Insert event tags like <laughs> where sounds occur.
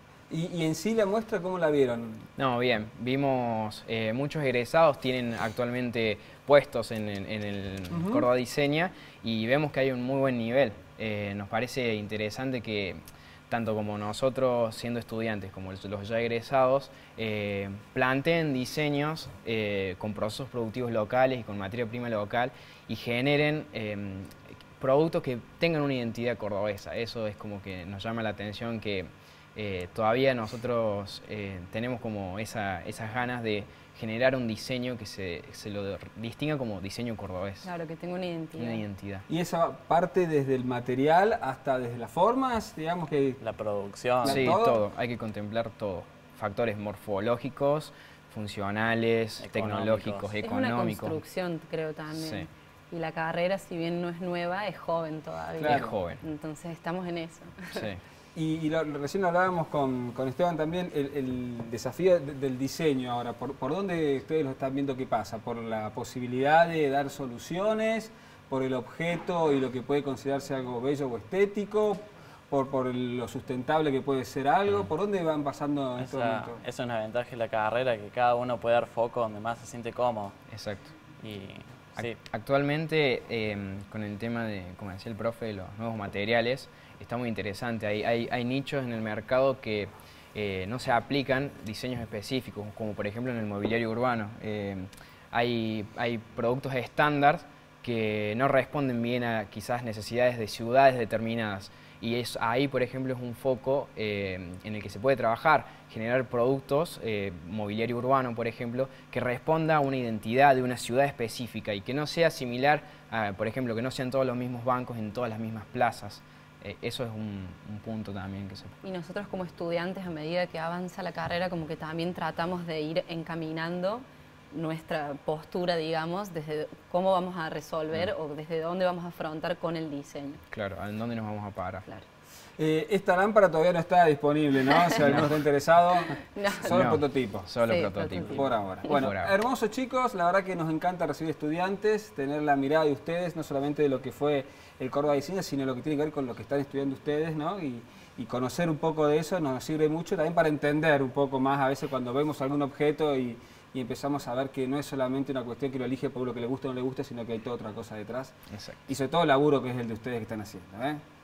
Y, y en sí la muestra, ¿cómo la vieron? No, bien, vimos eh, muchos egresados tienen actualmente puestos en, en- en el Ujú. Córdoba Diseña y vemos que hay un muy buen nivel. Eh, nos parece interesante que tanto como nosotros siendo estudiantes como los ya egresados eh, planteen diseños con procesos productivos locales y con materia prima local y generen productos que tengan una identidad cordobesa. Eso es como que nos llama la atención que eh, todavía nosotros eh, tenemos como esa- esas ganas de generar un diseño que se, se lo distinga como diseño cordobés, Claro, que tenga una identidad. una identidad. Y esa parte desde el material hasta desde las formas, digamos que... La producción. Sí, todo. todo. hay que contemplar todo. Factores morfológicos, funcionales, Económicos. tecnológicos, Es una económicos. construcción, creo también. Sí. Y la carrera, si bien no es nueva, es joven todavía. Claro. Es joven. Entonces estamos en eso. Sí. <laughs> Y, y lo- recién hablábamos con, con Esteban también, el, el desafío de- del diseño ahora, ¿por, ¿por dónde ustedes lo están viendo que pasa? ¿Por la posibilidad de dar soluciones? ¿Por el objeto y lo que puede considerarse algo bello o estético? ¿Por, por el- lo sustentable que puede ser algo? ¿Por dónde van pasando en este esa, momento? esa es una ventaja de la carrera, que cada uno puede dar foco donde más se siente cómodo. Exacto. Y Ac- sí, Actualmente, eh, con el tema de, como decía el profe, de los nuevos materiales, está muy interesante. Hay, hay, hay nichos en el mercado que eh, no se aplican diseños específicos, como por ejemplo en el mobiliario urbano. Eh, hay, hay productos estándar que no responden bien a quizás necesidades de ciudades determinadas. Y es, ahí, por ejemplo, es un foco eh, en el que se puede trabajar, generar productos, eh, mobiliario urbano, por ejemplo, que responda a una identidad de una ciudad específica y que no sea similar, a, por ejemplo, que no sean todos los mismos bancos en todas las mismas plazas. Eh, eso es un, un punto también que se... Y nosotros como estudiantes, a medida que avanza la carrera, como que también tratamos de ir encaminando nuestra postura, digamos, desde cómo vamos a resolver o desde dónde vamos a afrontar con el diseño. Claro, ¿en dónde nos vamos a parar? Claro. Eh, esta lámpara todavía no está disponible, ¿no? Si alguno está interesado, <laughs> No. solo No. prototipo. Solo Sí, prototipo. Por ahora. Bueno, Por ahora. hermosos chicos, la verdad que nos encanta recibir estudiantes, tener la mirada de ustedes, no solamente de lo que fue el Córdoba Diseña, sino lo que tiene que ver con lo que están estudiando ustedes, ¿no? Y, y conocer un poco de eso nos sirve mucho también para entender un poco más a veces cuando vemos algún objeto y, y empezamos a ver que no es solamente una cuestión que lo elige por lo que le gusta o no le gusta, sino que hay toda otra cosa detrás. Exacto. Y sobre todo el laburo que es el de ustedes que están haciendo, ¿eh?